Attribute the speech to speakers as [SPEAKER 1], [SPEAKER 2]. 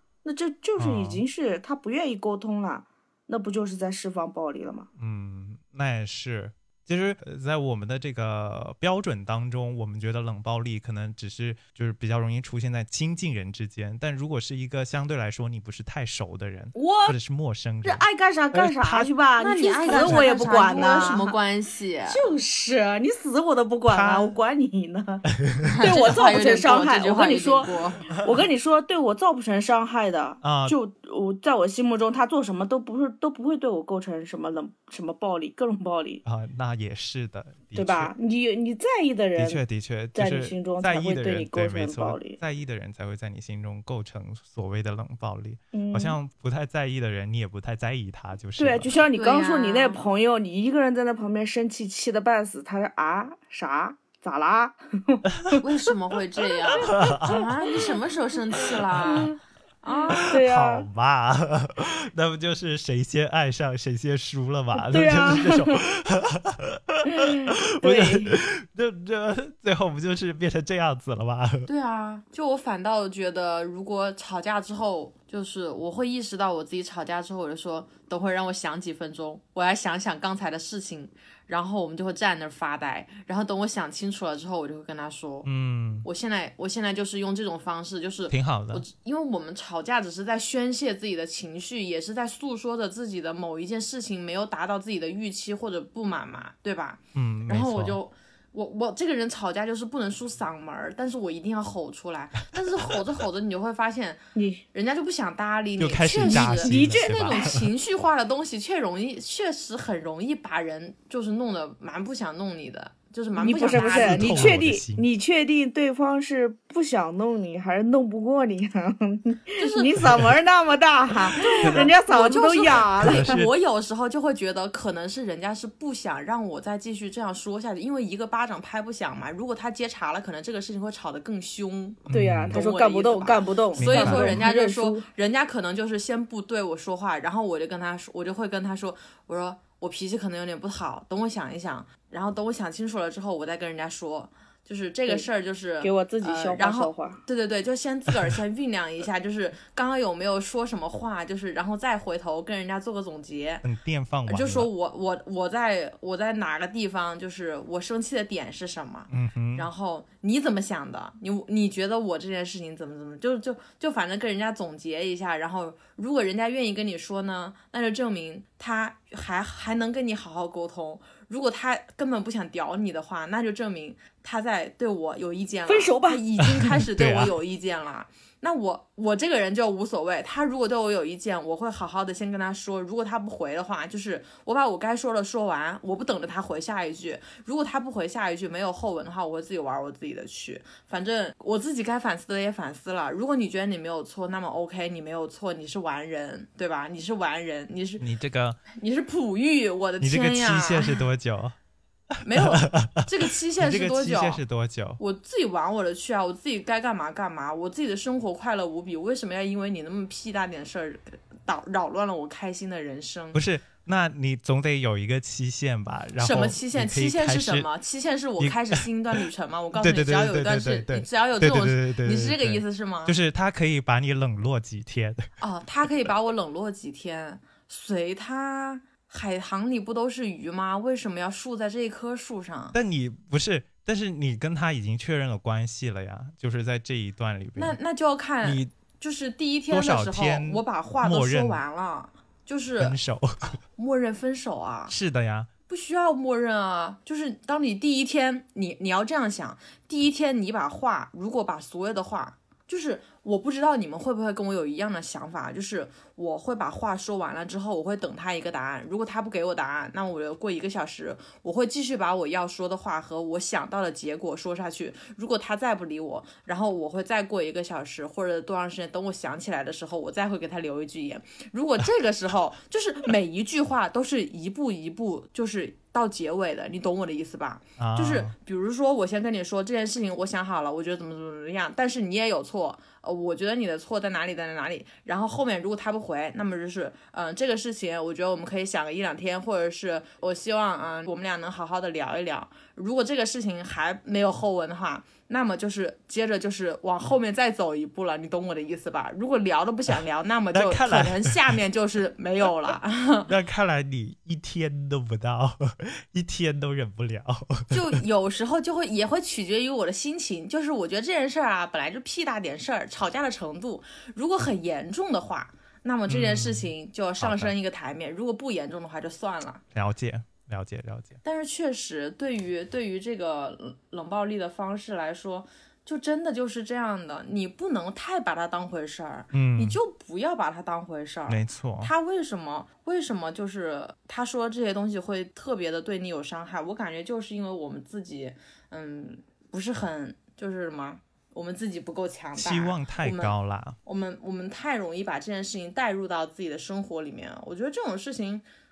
[SPEAKER 1] 那这就是已
[SPEAKER 2] 嗯
[SPEAKER 1] 经是他不愿意沟通了，那不就是在释放暴力了吗？
[SPEAKER 2] 嗯，那也是。其实，呃在我们的这个标准当中，我们觉得冷暴力可能只是就是比较容易出现在亲近人之间，但如果是一个相对来说你不是太熟的人，
[SPEAKER 1] 我
[SPEAKER 2] 或者是陌生
[SPEAKER 1] 这
[SPEAKER 2] 人，
[SPEAKER 1] 爱干啥干
[SPEAKER 2] 他
[SPEAKER 1] 啥去吧，
[SPEAKER 3] 那
[SPEAKER 1] 去
[SPEAKER 3] 爱
[SPEAKER 1] 死
[SPEAKER 3] 干啥
[SPEAKER 1] 我也
[SPEAKER 3] 干
[SPEAKER 1] 不
[SPEAKER 3] 啥
[SPEAKER 1] 管
[SPEAKER 3] 跟
[SPEAKER 1] 呐、
[SPEAKER 3] 我有什 么关系？
[SPEAKER 1] 就是你死我都不管
[SPEAKER 2] 他
[SPEAKER 1] 啊，我管你呢。
[SPEAKER 3] 这
[SPEAKER 1] 对我
[SPEAKER 3] 句
[SPEAKER 1] 造
[SPEAKER 3] 话有
[SPEAKER 1] 不成
[SPEAKER 3] 点
[SPEAKER 1] 伤
[SPEAKER 3] 过
[SPEAKER 1] 害，
[SPEAKER 3] 这句
[SPEAKER 1] 我
[SPEAKER 3] 话
[SPEAKER 1] 跟你
[SPEAKER 3] 有点
[SPEAKER 1] 说
[SPEAKER 3] 过，
[SPEAKER 1] 我跟你说，对我造不成伤害的
[SPEAKER 2] 啊
[SPEAKER 1] 就我在我心目中，他做什么都不是都不会对我构成什么冷什么暴力，各种暴力，
[SPEAKER 2] 啊、那也是的，的
[SPEAKER 1] 对吧？你你在意的
[SPEAKER 2] 确？
[SPEAKER 1] 人
[SPEAKER 2] 的，确，的确，就
[SPEAKER 1] 在你
[SPEAKER 2] 是
[SPEAKER 1] 心中
[SPEAKER 2] 在
[SPEAKER 1] 才
[SPEAKER 2] 意
[SPEAKER 1] 会
[SPEAKER 2] 的
[SPEAKER 1] 对
[SPEAKER 2] 人
[SPEAKER 1] 你
[SPEAKER 2] 对，
[SPEAKER 1] 构
[SPEAKER 2] 没
[SPEAKER 1] 成
[SPEAKER 2] 错
[SPEAKER 1] 暴力，
[SPEAKER 2] 在意的人才会在你心中构成所谓的冷暴力。
[SPEAKER 1] 嗯
[SPEAKER 2] 好像不太在意的人，你也不太在意他，就是
[SPEAKER 1] 对，
[SPEAKER 2] 了
[SPEAKER 1] 就像你
[SPEAKER 3] 对
[SPEAKER 1] 刚说你那
[SPEAKER 3] 呀
[SPEAKER 1] 朋友，你一个人在那旁边生气，气的半死，他说啊啥咋啦？
[SPEAKER 3] 为什么会这 样啊？你什么时候生气 啦？啊，
[SPEAKER 1] 对呀、
[SPEAKER 2] 好吧， 那不就是谁先爱上谁先输了 嘛？
[SPEAKER 1] 对
[SPEAKER 2] 那
[SPEAKER 1] 啊
[SPEAKER 2] 不就是这种，不
[SPEAKER 1] 对，
[SPEAKER 2] 是这这最后不就是变成这样子了吗？
[SPEAKER 3] 对啊，就我反倒觉得，如果吵架之后，就是我会意识到我自己吵架之后，我就说等会儿让我想几分钟，我要想想刚才的事情，然后我们就会站那儿发呆，然后等我想清楚了之后，我就会跟他说，
[SPEAKER 2] 嗯，
[SPEAKER 3] 我现在我现在就是用这种方式，就是
[SPEAKER 2] 挺好的
[SPEAKER 3] 我，因为我们吵架只是在宣泄自己的情绪，也是在诉说着自己的某一件事情没有达到自己的预期或者不满嘛，对吧？
[SPEAKER 2] 嗯，
[SPEAKER 3] 然后
[SPEAKER 2] 没错
[SPEAKER 3] 我就我我这个人吵架就是不能出嗓门儿，但是我一定要吼出来。但是吼着吼着，你就会发现
[SPEAKER 1] 你
[SPEAKER 3] 人家就不想搭理你，
[SPEAKER 2] 就开始
[SPEAKER 3] 确实
[SPEAKER 2] 扎心了
[SPEAKER 1] 你这
[SPEAKER 2] 对
[SPEAKER 3] 那
[SPEAKER 2] 吧
[SPEAKER 3] 种情绪化的东西，确容易，确实很容易把人就是弄得蛮不想弄你的，就是蛮
[SPEAKER 1] 你
[SPEAKER 3] 想
[SPEAKER 1] 不是不
[SPEAKER 3] 搭
[SPEAKER 1] 是，
[SPEAKER 2] 是
[SPEAKER 3] 理
[SPEAKER 1] 你
[SPEAKER 3] 的
[SPEAKER 2] 透露
[SPEAKER 1] 确
[SPEAKER 2] 我的
[SPEAKER 1] 定
[SPEAKER 2] 心
[SPEAKER 1] 你确定对方是不想弄你，还是弄不过你啊？
[SPEAKER 3] 就是
[SPEAKER 1] 你嗓门儿那么大， 人家嗓
[SPEAKER 3] 我
[SPEAKER 1] 子
[SPEAKER 3] 就
[SPEAKER 1] 都
[SPEAKER 3] 是
[SPEAKER 1] 哑 了。
[SPEAKER 2] 是
[SPEAKER 3] 对，我有时候就会觉得，可能是人家是不想让我再继续这样说下去，因为一个巴掌拍不响嘛。如果他接茬了，可能这个事情会吵得更凶。
[SPEAKER 1] 对呀、
[SPEAKER 2] 嗯
[SPEAKER 1] 他
[SPEAKER 3] 懂
[SPEAKER 1] 说
[SPEAKER 3] 我
[SPEAKER 1] 干
[SPEAKER 3] 的
[SPEAKER 1] 不
[SPEAKER 3] 意
[SPEAKER 1] 动，
[SPEAKER 3] 思吧
[SPEAKER 1] 干不动。
[SPEAKER 2] 明
[SPEAKER 3] 所以
[SPEAKER 2] 白
[SPEAKER 3] 说，
[SPEAKER 2] 了
[SPEAKER 3] 人家就
[SPEAKER 1] 认
[SPEAKER 3] 说
[SPEAKER 1] 输，
[SPEAKER 3] 人家可能就是先不对我说话，然后我就跟他说，我就会跟他说，我说我脾气可能有点不好，等我想一想，然后等我想清楚了之后，我再跟人家说，就是这个
[SPEAKER 1] 对
[SPEAKER 3] 事儿，就是
[SPEAKER 1] 给我自己
[SPEAKER 3] 呃
[SPEAKER 1] 消化
[SPEAKER 3] 然后
[SPEAKER 1] 消化。
[SPEAKER 3] 对对对，就先自个儿先酝酿一下，就是 刚刚有没有说什么话，就是然后再回头跟人家做个总结。
[SPEAKER 2] 很电放完了，
[SPEAKER 3] 就说我我我在我在哪个地方，就是我生气的点是什么，
[SPEAKER 2] 嗯哼，
[SPEAKER 3] 然后你怎么想的？你你觉得我这件事情怎么怎么？就就就反正跟人家总结一下，然后如果人家愿意跟你说呢，那就证明他还还能跟你好好沟通；如果他根本不想屌你的话，那就证明他在对我有意见了，
[SPEAKER 1] 分手吧
[SPEAKER 3] 他已经开 始对
[SPEAKER 2] 对啊
[SPEAKER 3] 我有意见了。那我我这个人就无所谓，他如果对我有意见，我会好好的先跟他说。如果他不回的话，就是我把我该说的说完，我不等着他回下一句。如果他不回下一句，没有后文的话，我会自己玩我自己的去。反正我自己该反思的也反思了。如果你觉得你没有错，那么 OK，你没有错，你是完人，对吧？你是完人，你是
[SPEAKER 2] 你这个
[SPEAKER 3] 你是璞玉，我的
[SPEAKER 2] 你这个
[SPEAKER 3] 天
[SPEAKER 2] 期
[SPEAKER 3] 呀！
[SPEAKER 2] 限是多久？
[SPEAKER 3] 没有这个期限
[SPEAKER 2] 你这
[SPEAKER 3] 是
[SPEAKER 2] 个
[SPEAKER 3] 多
[SPEAKER 2] 期
[SPEAKER 3] 久？
[SPEAKER 2] 限是多久？
[SPEAKER 3] 我自己玩我的去啊，我自己该干嘛干嘛，我自己的生活快乐无比，为什么要因为你那么屁大点事儿捣扰乱了我开心的人生
[SPEAKER 2] 不？是，那你总得有一个期限吧？然后
[SPEAKER 3] 什么期限？
[SPEAKER 2] 你可以
[SPEAKER 3] 期限
[SPEAKER 2] 开
[SPEAKER 3] 是
[SPEAKER 2] 始
[SPEAKER 3] 什？么？期限是我
[SPEAKER 2] 你
[SPEAKER 3] 开始新一段旅程吗？我告诉
[SPEAKER 2] 对
[SPEAKER 3] 你，
[SPEAKER 2] 对
[SPEAKER 3] 只
[SPEAKER 2] 对
[SPEAKER 3] 要
[SPEAKER 2] 对
[SPEAKER 3] 有一
[SPEAKER 2] 对
[SPEAKER 3] 段
[SPEAKER 2] 对
[SPEAKER 3] 是
[SPEAKER 2] 对，对，
[SPEAKER 3] 你只要有这
[SPEAKER 2] 对
[SPEAKER 3] 种
[SPEAKER 2] 对，对对对，
[SPEAKER 3] 你是这
[SPEAKER 2] 对
[SPEAKER 3] 个意？
[SPEAKER 2] 对
[SPEAKER 3] 思是吗？
[SPEAKER 2] 就是他可以把你冷落几天，
[SPEAKER 3] 哦，他可以把我冷落几天，随他。海塘里不都是鱼吗？为什么要树在这一棵树上？
[SPEAKER 2] 但你不是，但是你跟他已经确认了关系了呀，就是在这一段里
[SPEAKER 3] 那
[SPEAKER 2] 边，
[SPEAKER 3] 那就要看
[SPEAKER 2] 你
[SPEAKER 3] 就是第一天的
[SPEAKER 2] 多少
[SPEAKER 3] 时候
[SPEAKER 2] 天，
[SPEAKER 3] 我把话都
[SPEAKER 2] 默
[SPEAKER 3] 说
[SPEAKER 2] 认
[SPEAKER 3] 完了，就是
[SPEAKER 2] 分手
[SPEAKER 3] 默认分手啊，
[SPEAKER 2] 是的呀，
[SPEAKER 3] 不需要默认啊。就是当你第一天，你你要这样想，第一天你把话，如果把所有的话，就是我不知道你们会不会跟我有一样的想法，就是我会把话说完了之后，我会等他一个答案。如果他不给我答案，那我就过一个小时，我会继续把我要说的话和我想到的结果说下去。如果他再不理我，然后我会再过一个小时或者多长时间，等我想起来的时候，我再会给他留一句言。如果这个时候就是每一句话都是一步一步，就是到结尾的，你懂我的意思吧？
[SPEAKER 2] 啊，
[SPEAKER 3] 就是比如说，我先跟你说这件事情，我想好了，我觉得怎么怎么怎么样，但是你也有错，呃，我觉得你的错在哪里，在哪里。然后后面如果他不回，那么就是，嗯、这个事情我觉得我们可以想个一两天，或者是我希望，嗯、我们俩能好好的聊一聊。如果这个事情还没有后文的话，那么就是接着就是往后面再走一步了，你懂我的意思吧？如果聊都不想聊，那么就
[SPEAKER 2] 那
[SPEAKER 3] 可
[SPEAKER 2] 看来
[SPEAKER 3] 能下面就是没有 了。
[SPEAKER 2] 那看来你一天都不到， 一天都忍不了。
[SPEAKER 3] 就有时候就会也会取决于我的心情，就是我觉得这件事儿啊，本来就屁大点事儿，吵架的程度如果很严重的话，那么这件事情就要上升一个台面；如果不严重的话，就算了。
[SPEAKER 2] 了解，了解，了解。
[SPEAKER 3] 但是确实，对于对于这个冷冷暴力的方式来说，就真的就是这样的，你不能太把它当回事儿，
[SPEAKER 2] 嗯，
[SPEAKER 3] 你就不要把它当回事儿。
[SPEAKER 2] 没错，
[SPEAKER 3] 他为什么为什么就是他说这些东西会特别的对你有伤害？我感觉就是因为我们自己，嗯，不是很就是什么，我们自己不够强大，
[SPEAKER 2] 期望太高啦。
[SPEAKER 3] 我们我们太容易把这件事情带入到自己的生活里面。我觉得这种事情